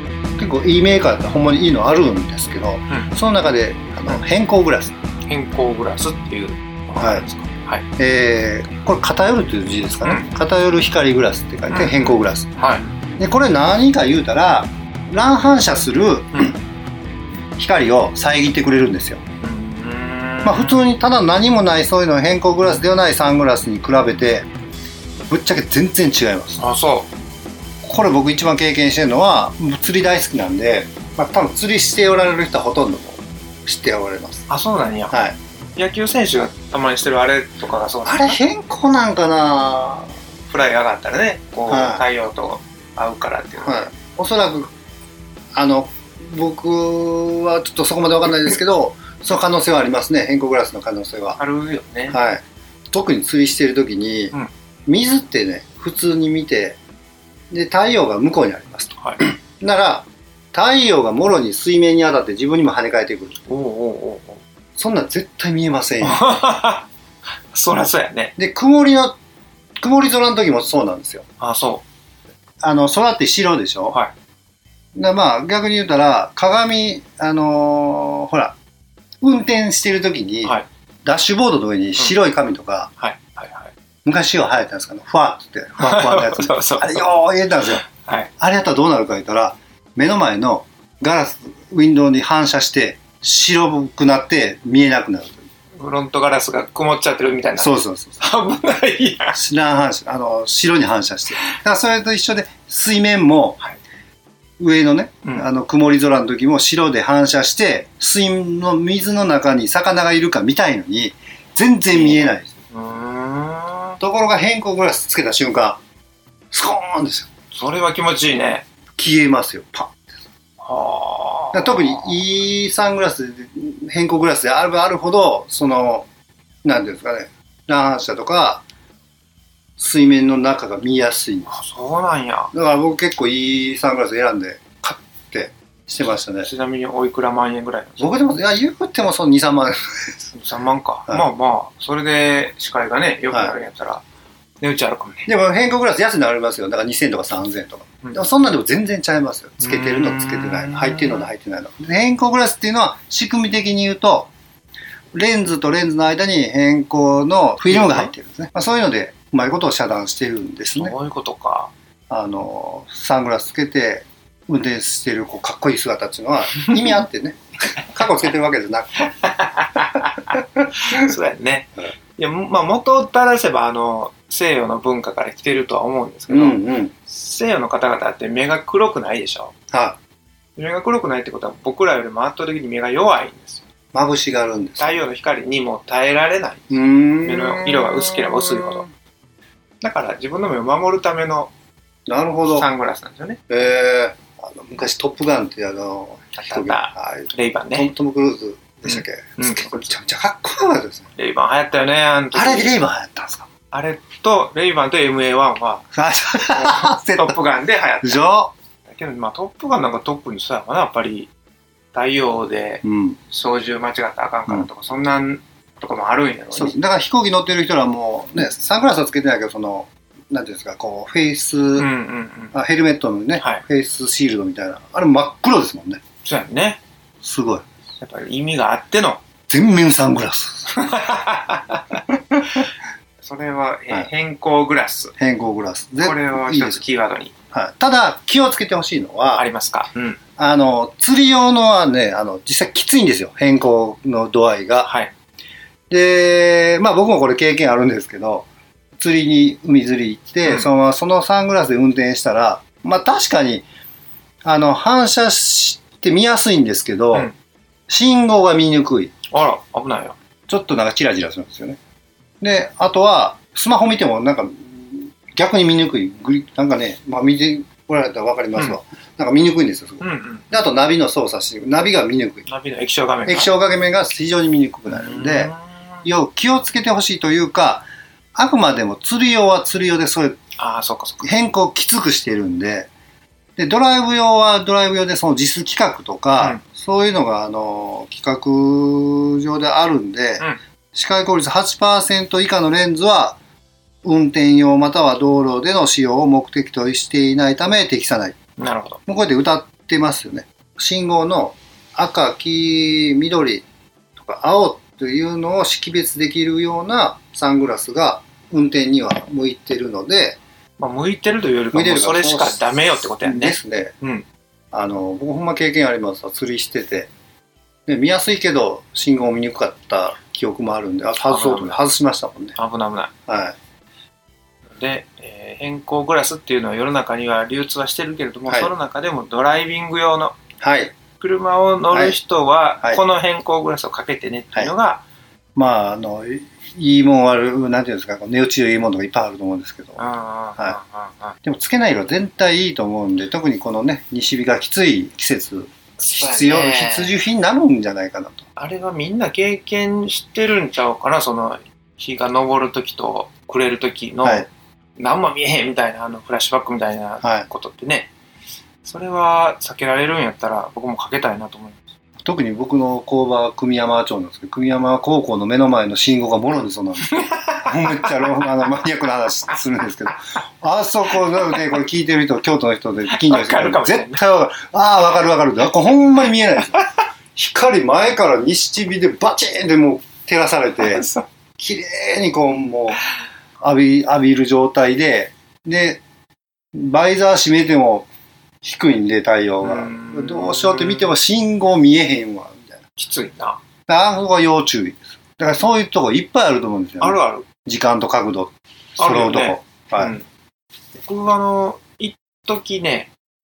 結構いいメーカーだったらほんまにいいのあるんですけど、うその中であの偏光グラス、変更グラスっていうのがあるんですかはいえーこれ偏るという字ですかね、偏る光グラスって書いてうん偏光グラス、はいでこれ何か言うたら乱反射する光を遮ってくれるんですよ、まあ、普通にただ何もないそういうの偏光グラスではないサングラスに比べてぶっちゃけ全然違いますあそこれ僕一番経験してるのはもう釣り大好きなんで、まあ、多分釣りしておられる人はほとんどもう知っておられますうあそうなんや、はい野球選手がたまにしてるあれとかがそうなんあだれ変更なんかなはフライ上がったらねこう、はい太陽と合うからっていうのが、いおそらくあの僕はちょっとそこまでわかんないですけ どその可能性はありますね変更グラスの可能性はあるよね、はい特に釣りしてる時に、うん水ってね普通に見てで太陽が向こうにありますとはい、 なら太陽がもろに水面に当たって自分にも跳ね返ってくるおうおう おうおうそんなん絶対見えませんよそりゃそうやねで、曇りの、曇り空の時もそうなんですよ。あそあの、空って白でしうょはいだまあ、逆に言うたら、鏡、あのーほら、運転してる時に、はいダッシュボードの上に白い紙とか、はいはいはい昔は流行ったんですかね、ふわっつって、ふわふわのや つ。そうそうあれよう言えたんですよ。はいあれやったらどうなるか言ったら、目の前のガラス、ウィンドウに反射して、白くなって見えなくなるという。フロントガラスが曇っちゃってるみたいなそうそうそうそう。危ないやん乱反射あの白に反射してだからそれと一緒で水面もはい上のね、うんあの曇り空の時も白で反射して水の水の中に魚がいるか見たいのに全然見えない、うーんところが変更グラスつけた瞬間スコーンですよそれは気持ちいいね消えますよパンはだから特にいいサングラスで変更グラスであればあるほどそのなんていうんですかね乱反射とか水面の中が見やすいんですあそうなんやだから僕結構いいサングラス選んで買ってしてましたね。ちなみにおいくら万円ぐらいなんですか僕でも、いや、言うてもその2、3万。 3万か、はいまあまあそれで視界がねよくなるんやったら、値打ちあるかもねでも変更グラス安になりますよ。だから2000とか3000とか。うんでもそんなんでも全然ちゃいますよ。つけてるのつけてないうの。ん入ってるの入ってないの。で変更グラスっていうのは仕組み的に言うと、レンズとレンズの間に変更のフィルムが入ってるんですね。まあ、そういうので、うまいことを遮断してるんですね。そういうことかあの、サングラスつけて運転してるこうかっこいい姿っていうのは意味あって ね。過去つけてるわけじゃなくて。そうやねはいいやまあ元を正せばあの西洋の文化から来てるとは思うんですけうど、んうん。西洋の方々って目が黒くないでしょはい。目が黒くないってことは僕らよりも圧倒的に目が弱いんですよ眩しがるんです。太陽の光にもう耐えられない目目の色が薄ければ薄いほど。だから自分の目を守るためのなるほど。サングラスなんですよねえー、あの昔トップガンってあの、あったあ人っがたはいレイバントムねトム・クルーズでしたっけ、うんうん結構めちゃめちゃかっこよかったですね。レイバン流行ったよねあの時あれでレイバーやったんですかあれとレイバンと MA1 はあ、セットトッ。プガンで流行っでしょたけど、まあ、トップガンなんか特にそうやかなやっぱり太陽でうん。操縦間違ったらあかんからとか、そんなんとかもあるんやろそうです。だから飛行機乗ってる人らもうね、サングラスはつけてないけど、その、なんていうんですか、こう、フェイス、うんうんうんあヘルメットのね、はいフェイスシールドみたいな。あれ真っ黒ですもんね。そうやねすごい。やっぱり意味があっての全面サングラス。それは、えーはい変更グラス変更グラス。でこれをいい一でつす。キーワードにはい、ただ、気をつけてほしいのは、ありますか、うん、あの、釣り用のはね、あの、実際きついんですよ。変更の度合いが。はいで、まあ僕もこれ経験あるんですけど、釣りに、海釣り行って、うんそのままそのサングラスで運転したら、まあ確かに、あの、反射して見やすいんですけど、うん信号が見にくい。あら危ないよちょっとなんかチラチラするんですよね。で、あとは、スマホ見てもなんか、逆に見にくい。グリなんかね、まあ見ておられたらわかりますわ。なんか見にくいんですよ、すごいうんうんであとナビの操作して、ナビが見にくい。ナビの液晶画面が液晶画面が非常に見にくくなるんで、要は気をつけてほしいというか、あくまでも釣り用は釣り用でそういうああそうかそうか変更をきつくしてるんで、で、ドライブ用はドライブ用でその実施企画とか、うんそういうのが、あの、企画上であるんで、うん視界効率8%以下のレンズは運転用または道路での使用を目的としていないため適さない。なるほど。もうこうやって歌ってますよね。信号の赤、黄、緑とか青というのを識別できるようなサングラスが運転には向いてるので、まあ、向いてるというよりか向いても、るそれしかダメよってことやでね。すね。うん。あの、僕ほんま経験ありますわ釣りしてて。で見やすいけど信号見にくかった記憶もあるんで、あ外そうと思って外しましたもんね。危ない危なはい。い。で、えー変更グラスっていうのは世の中には流通はしてるけれども、はいその中でもドライビング用のはい。車を乗る人ははいはいこの変更グラスをかけてねっていうのが、まあ、あの、いいいもん悪い、なんていうんですか、こう値打ちのいいものがいっぱいあると思うんですけど。うんうんうんうんうんでもつけない色全体いいと思うんで、特にこのね、西日がきつい季節、必要、そうやね必需品になるんじゃないかなと。あれはみんな経験してるんちゃうかなその日が昇る時と暮れる時のはい。何も見えへんみたいなあのフラッシュバックみたいなはい。ことってねそれは避けられるんやったら僕もかけたいなと思います特に僕の工場は久美山町なんですけど、久美山高校の目の前の信号がもろにそうなん ですよ。めっちゃロあのマニアックな話するんですけど、あそこのね、これ聞いてる人、京都の人で、近所の人わかるかもしれない絶対わかる。ああ、わかるわかるって。あ、これほんまに見えないですよ。光前から西日でバチーンってもう照らされて、そう綺麗にこう、もう、浴び、浴びる状態で、で、バイザー閉めても低いんで、太陽うがん。どうしようって見ても信号見えへんわ、みたいきついなな。あそこが要注意です。だからそういうとこいっぱいあると思うんですよ、ね。あるある、時間と角度、ある揃ようとねこ。はい。うん、僕はあの一時ね